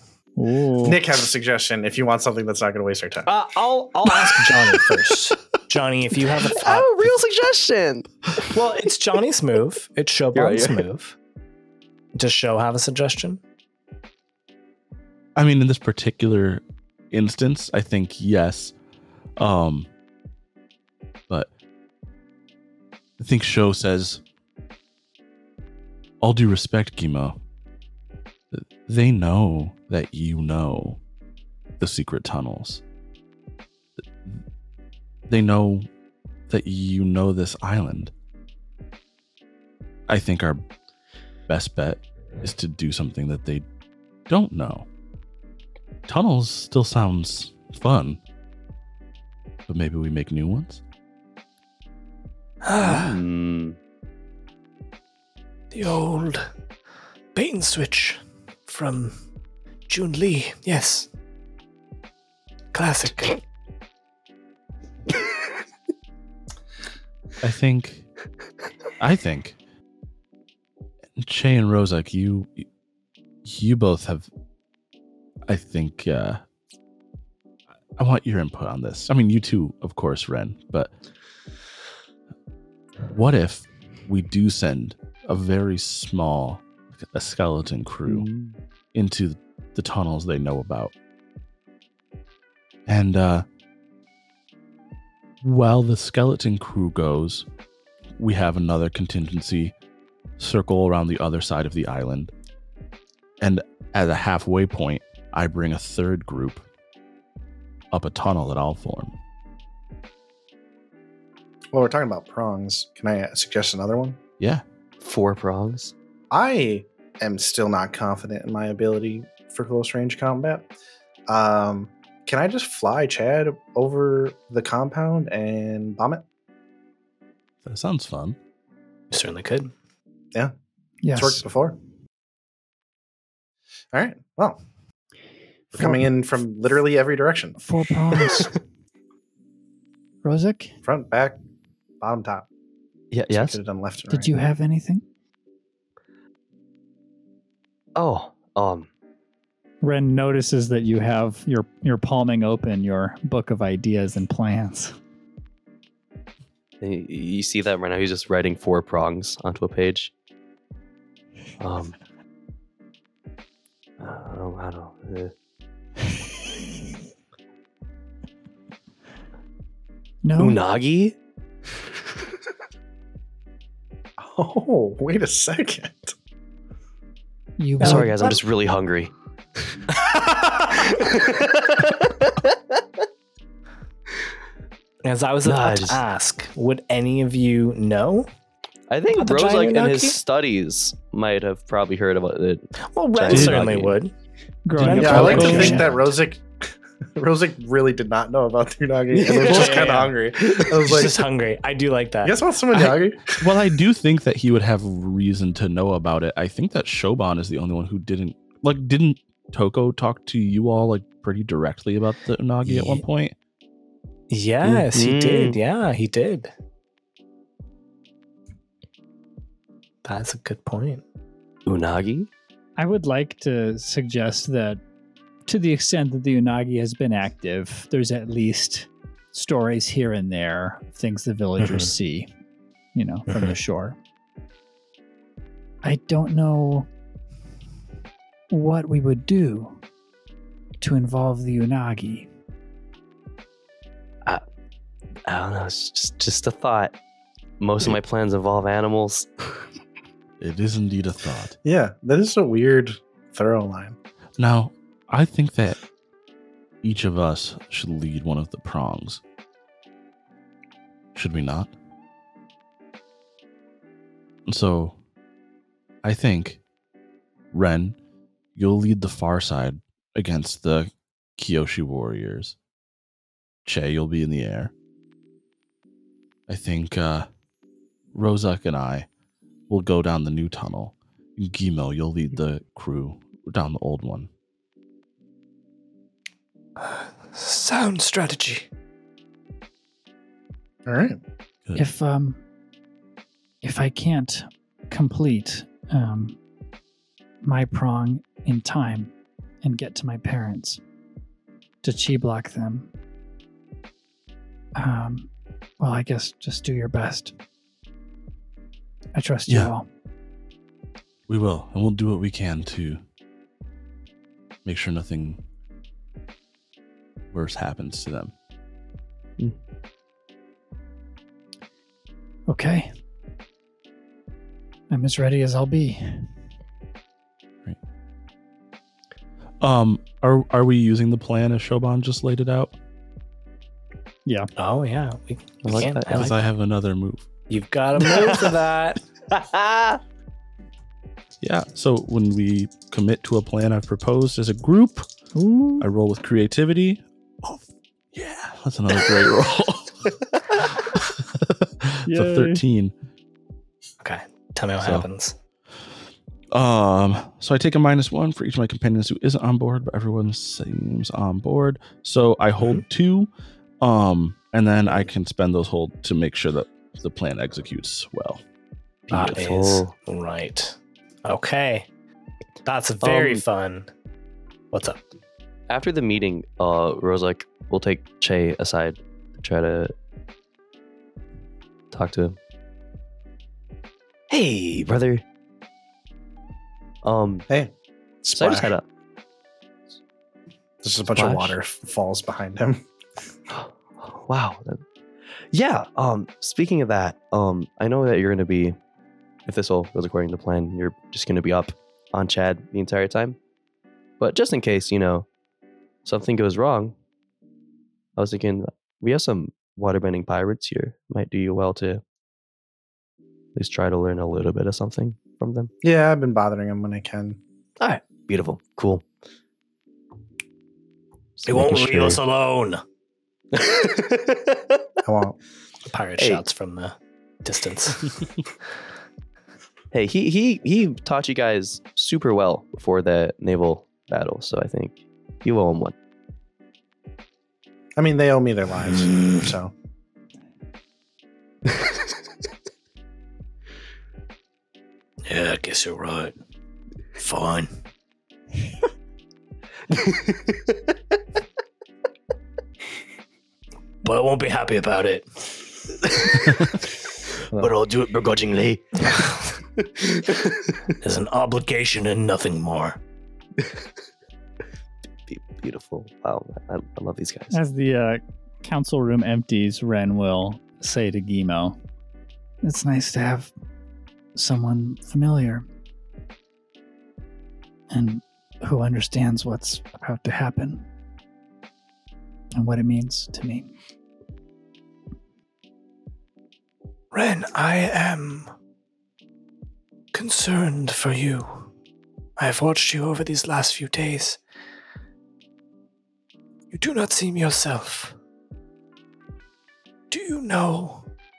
Ooh. Nick has a suggestion. If you want something that's not going to waste our time. Uh, I'll I'll ask Johnny first. Johnny, if you have a thought, Oh, real suggestion. well, it's Johnny's move. It's You're Shoban's right. move. Does Show have a suggestion? I mean, in this particular instance, I think yes. Um, I think Show says, all due respect, Gimo, they know that you know the secret tunnels. They know that you know this island. I think our best bet is to do something that they don't know. Tunnels still sounds fun, but maybe we make new ones. Hmm. the old bait and switch from June Lee. Yes. Classic. I think, I think, Che and Rozak, you, you both have. I think. uh I want your input on this. I mean, you too, of course, Ren. But what if we do send a very small, a skeleton crew into the tunnels they know about. And uh while the skeleton crew goes, we have another contingency circle around the other side of the island. And at a halfway point, I bring a third group up a tunnel that I'll form. Well, we're talking about prongs. Can I uh, suggest another one? Yeah. Four prongs. I am still not confident in my ability for close range combat. Um, can I just fly Chad over the compound and bomb it? That sounds fun. You certainly could. Yeah. Yes. It's worked before. All right. Well, we're coming in from literally every direction Four prongs. Rozak, front, back, bottom, top. Yeah. So we Yes. Could have done left and did right. you have anything? Oh. Um. Ren notices that you have your you're palming open your book of ideas and plans. You you see that right now? He's just writing four prongs onto a page. Um. I don't know how to. Uh, No. Unagi. Oh, wait a second. You Sorry, guys. I'm just really hungry. As I was about I to just- ask, would any of you know? I think About the Rose, like in his studies, might have probably heard about it. Well, Ren certainly would. growing Did up Yeah, I like to think that Rosic, Rosic really did not know about the unagi and was just Yeah, kind of yeah. hungry. I was He's like, just hungry. I do like that. you guys want some unagi? Well, I do think that he would have reason to know about it. I think that Shoban is the only one who didn't like didn't Toko talk to you all like pretty directly about the Unagi at one point? Yes, he Mhm. did. Yeah, he did. That's a good point. Unagi. I would like to suggest that to the extent that the Unagi has been active, there's at least stories here and there, things the villagers Mhm. see, you know, from the Mhm. shore. I don't know what we would do to involve the Unagi. I don't know. It's just just a thought. Most of my plans involve animals. It is indeed a thought. Yeah, that is a weird thorough line. Now, I think that each of us should lead one of the prongs. Should we not? So, I think, Ren, you'll lead the far side against the Kyoshi warriors. Che, you'll be in the air. I think uh, Rozak and I will go down the new tunnel. Gimo, you'll lead the crew down the old one. Sound strategy. All right. Good. If um if I can't complete um my prong in time and get to my parents to chi block them, um well I guess just do your best. I trust you all. We will, and we'll do what we can to make sure nothing worse happens to them. Okay. I'm as ready as I'll be. Um, are are we using the plan as Shoban just laid it out? Yeah. Oh yeah, we, we like can. that. I Because like- I have another move. You've got to move for that. Yeah. So when we commit to a plan I've proposed as a group, Ooh. I roll with creativity. Oh, yeah, that's another great roll. it's a thirteen. okay, tell me what So- happens. Um, so I take a minus one for each of my companions who isn't on board, but everyone seems on board. So I hold two, um, and then I can spend those hold to make sure that the plan executes well. That is Beautiful. right. Okay, that's very Um, fun. What's up? After the meeting, uh, we'll take Che aside to try to talk to him. Hey, brother. Um, Hey. so I just Splash. had a Just a bunch Splash. of water f- falls behind him. wow. that- Yeah. Um. Speaking of that, um, I know that you're going to be, if this all goes according to plan, you're just going to be up on Chad the entire time. But just in case, you know, something goes wrong, I was thinking we have some waterbending pirates here. Might do you well to at least try to learn a little bit of something from them. Yeah, I've been bothering him when I can. All right, beautiful. Cool. Just They won't making leave us sure. alone. I won't. Pirate Hey. shouts from the distance. hey, he he he taught you guys super well before the naval battle, so I think you owe him one. I mean, they owe me their lives. so yeah, I guess you're right. Fine. but I won't be happy about it. but I'll do it begrudgingly. There's an obligation and nothing more. Be- beautiful. Wow, I, I love these guys. As the uh, council room empties, Ren will say to Gimo, It's nice to have someone familiar and who understands what's about to happen and what it means to me. Ren, I am concerned for you. I have watched you over these last few days. You do not seem yourself. Do you know